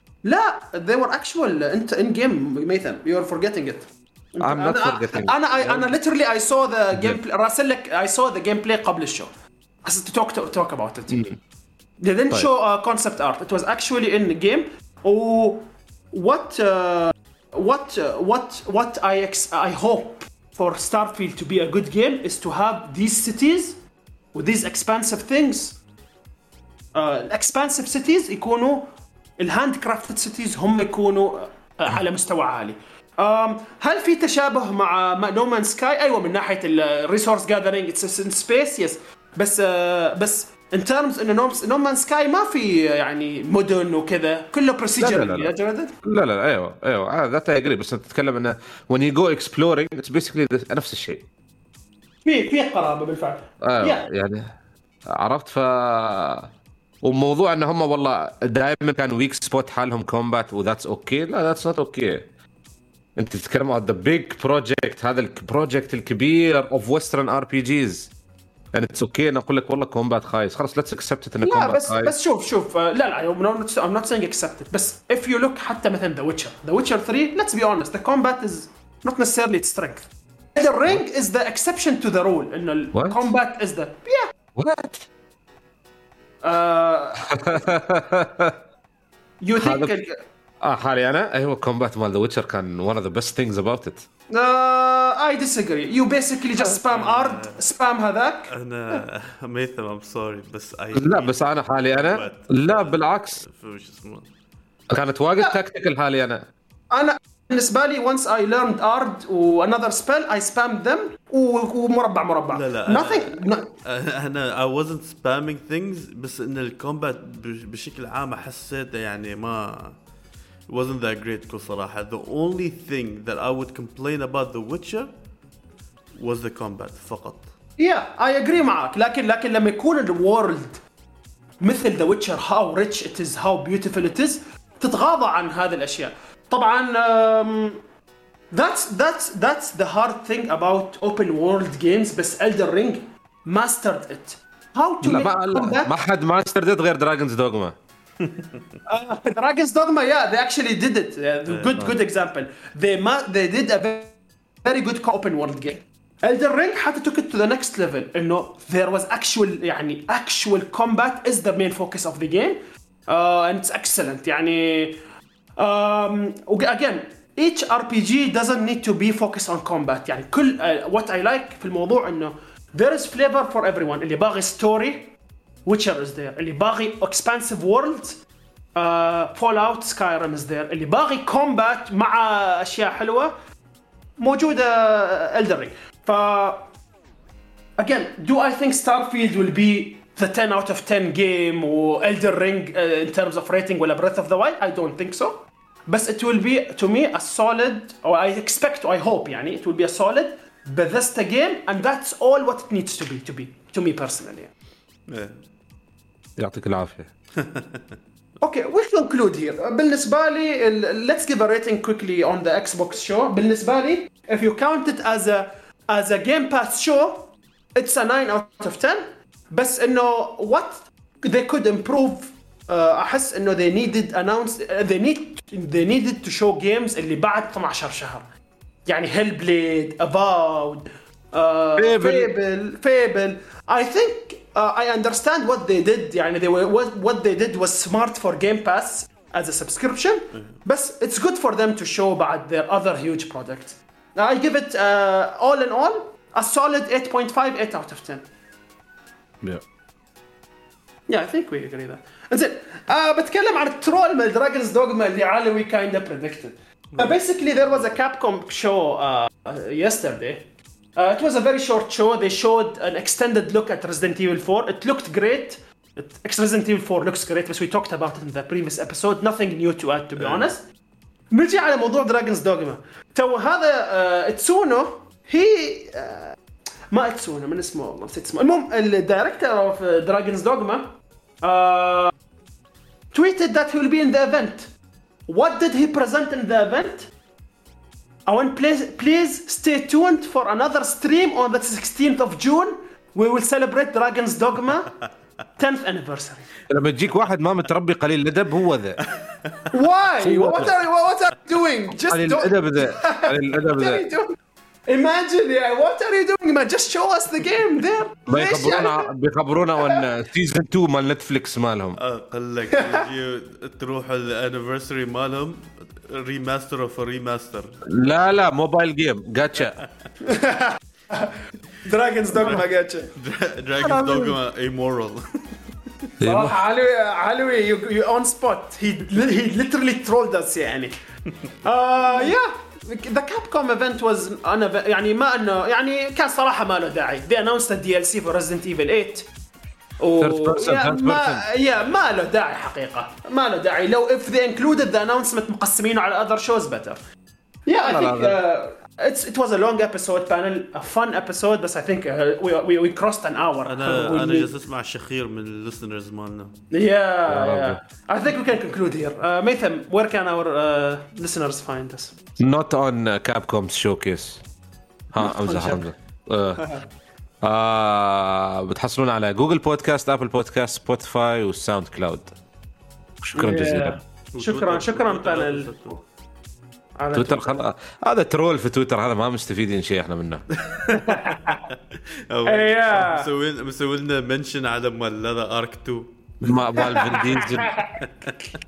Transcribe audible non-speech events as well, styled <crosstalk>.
لا ذي ور اكشوال انت ان جيم ميثن يو ار فورجيتنج ات أنا أنا أنا ليترلي اي سو ذا جيم بلاي راسل لك اي سو ذا جيم بلاي قبل الشو بس تو توك تو توك اباوت ات ذي didn't شو show ارت ات واز It ان جيم in what uh, what uh, what what I ex- I hope for Starfield to be a good game is to have these cities with these expansive things. الاكسبانسيف سيتيز يكونوا الهاند كرافتد سيتيز هم يكونوا آه، على مستوى عالي. أم، هل في تشابه مع نو مان سكاي أيوه من ناحية الريسورس جاذرينج اتس ان سبيس يس بس آه، بس ان ترمز انه نو مان سكاي ما في يعني مدن وكذا. كله لا، بروسيجر لا، لا. لا لا أيوه أيوه. ذات اي اجري بس أنت تتكلم إنه when you go exploring it's basically نفس الشيء. في في قرابة بالفعل. أيوه Yeah. يعني عرفت؟ ف وموضوع إن هم والله دائما كانوا ويك سبوت حالهم كومبات وذاتس أوكي لا ذاتس نوت أوكي أنت تتكلم عن ذا بيج بروجكت هذا البروجكت الكبير اوف ويسترن ار بي جيز يعني اتس أوكي أنا أقول لك والله كومبات خايس خلاص ليتس اكسبت انه لا كومبات بس خايس بس شوف شوف آه، لا لا I'm not, I'm not saying accepted بس if you look حتى مثلا The Witcher The Witcher 3 let's be honest the combat is not necessarily its strength The ring is the exception to the rule انه ال What? combat is the yeah وات uh, you think هذا- ال- آه حالي أنا. أيوه كومبات مال ذا ويتشر كان one of the best things about it. Uh, I disagree. You basically just spam art spam هذاك. أنا <laughs> ميثم ام سوري بس اي لا بس أنا حالي أنا. لا بالعكس. كانت واجد تكتيكال حالي أنا. أنا بالنسبة لي once I learned art و another spell I spammed them و- ومربع مربع. لا، لا، أنا- nothing. No- أنا I wasn't spamming things بس إن الكومبات بش- بشكل عام حسيته يعني ما Wasn't that great كل The only thing that I would complain about The Witcher was the combat فقط. Yeah, I agree معك لكن لكن لما يكون الورلد مثل The Witcher how rich it is, how beautiful it is, تتغاضى عن هذه الاشياء. طبعا um, that's that's that's the hard thing about open world games بس Elder Ring mastered it. How to لا ما, that? ما حد ماسترد غير Dragons Dogma. Dragon's Dogma, yeah, they actually did it. Yeah, good, good example. They ma- they did a very, very good open world game. Elden Ring حتى took it to the next level انه there was actual يعني actual combat is the main focus of the game uh, and it's excellent يعني um, again each RPG doesn't need to be focused on combat يعني كل uh, what I like في الموضوع انه there is flavor for everyone اللي باغي story Witcher is there. اللي باغي expansive world. Uh, فول اوت is از ذير اللي باغي كومبات مع اشياء حلوه موجوده الدري ف again do I think Starfield will be the 10 out of 10 game و Elder Ring uh, in terms of rating ولا Breath of the Wild? I don't think so. بس it will be to me a solid or I expect or I hope يعني it will be a solid Bethesda game and that's all what it needs to be to be to me personally. Yeah. يعطيك العافيه اوكي وش كونكلود هير بالنسبه لي ليتس جيف ا ريتنج كويكلي اون ذا اكس بوكس شو بالنسبه لي if you count it as a as a game pass show it's a 9 out of 10 بس انه what they could improve uh, احس انه they needed announce uh, they need they needed to show games اللي بعد 12 شهر يعني هيل بليد اباود فيبل فيبل اي ثينك uh, I understand what they did يعني they were, what, what they did was smart for Game Pass as a subscription mm-hmm. But it's good for them to show about their other huge product. I give it uh, all in all a solid 8.5 8 out of 10 yeah. Yeah I think we agree that انزين آه بتكلم عن الترول مال دراجونز دوغما اللي علي we kind of predicted uh, mm-hmm. basically there was a Capcom show uh, yesterday. Uh, it was a very short show. They showed an extended look at Resident Evil 4. It looked great. It, Resident Evil 4 looks great, but we talked about it in the previous episode. Nothing new to add, to be honest. نرجع على موضوع دراجونز دوغما. تو هذا تسونو هي ما تسونو من اسمه والله نسيت اسمه. المهم الدايركتور اوف دراجونز دوغما tweeted that he will be in the event. What did he present in the event? I want please please stay tuned for another stream on the 16th of June. We will celebrate Dragon's Dogma 10th anniversary. لما تجيك واحد ما متربي قليل الادب هو ذا Why? what are what are you doing? Just قليل الادب ذا قليل الادب what are ذا you doing? Imagine, yeah, what are you doing, man? Just show us the game there. يعني؟ بيخبرونا بيخبرونا عن سيزون 2 مال نتفلكس مالهم أقول لك تروح الانيفرساري مالهم ريماستر اوف ريماستر لا لا موبايل جيم جاتشا Dragon's Dogma gotcha. دراجون دوغما ايمورال صراحة علوي علوي you, you on spot. He he literally trolled us يعني. uh, yeah. The Capcom event was un- يعني ما انه يعني كان صراحة ما له داعي. They announced a DLC for Resident Evil 8. ما يا ما له داعي حقيقة. ما له داعي. لو اف ذا انكلودد ذا اناونسمنت مقسمينه على اذر شوز بيتر يا اي ات واز ا لونج ابيسود بانل ا فن ابيسود بس اي ثينك وي وي كروست ان اور أنا أنا جالس اسمع الشخير من الليسنرز مالنا. يا اي ثينك وي كان كونكلود هير ميثم وير كان اور ليسنرز فايند اس نوت اون كاب كومز شوكيس ها امزح امزح آه. بتحصلون على جوجل بودكاست ابل بودكاست سبوتيفاي والساوند كلاود شكرا جزيلا. شكرا شكرا بانل على تويتر خلاص. هذا ترول في تويتر هذا ما مستفيدين شيء إحنا منه. <laughs> مسوي مسوي لنا منشن على مال هذا ارك 2 ما بال فين <laughs>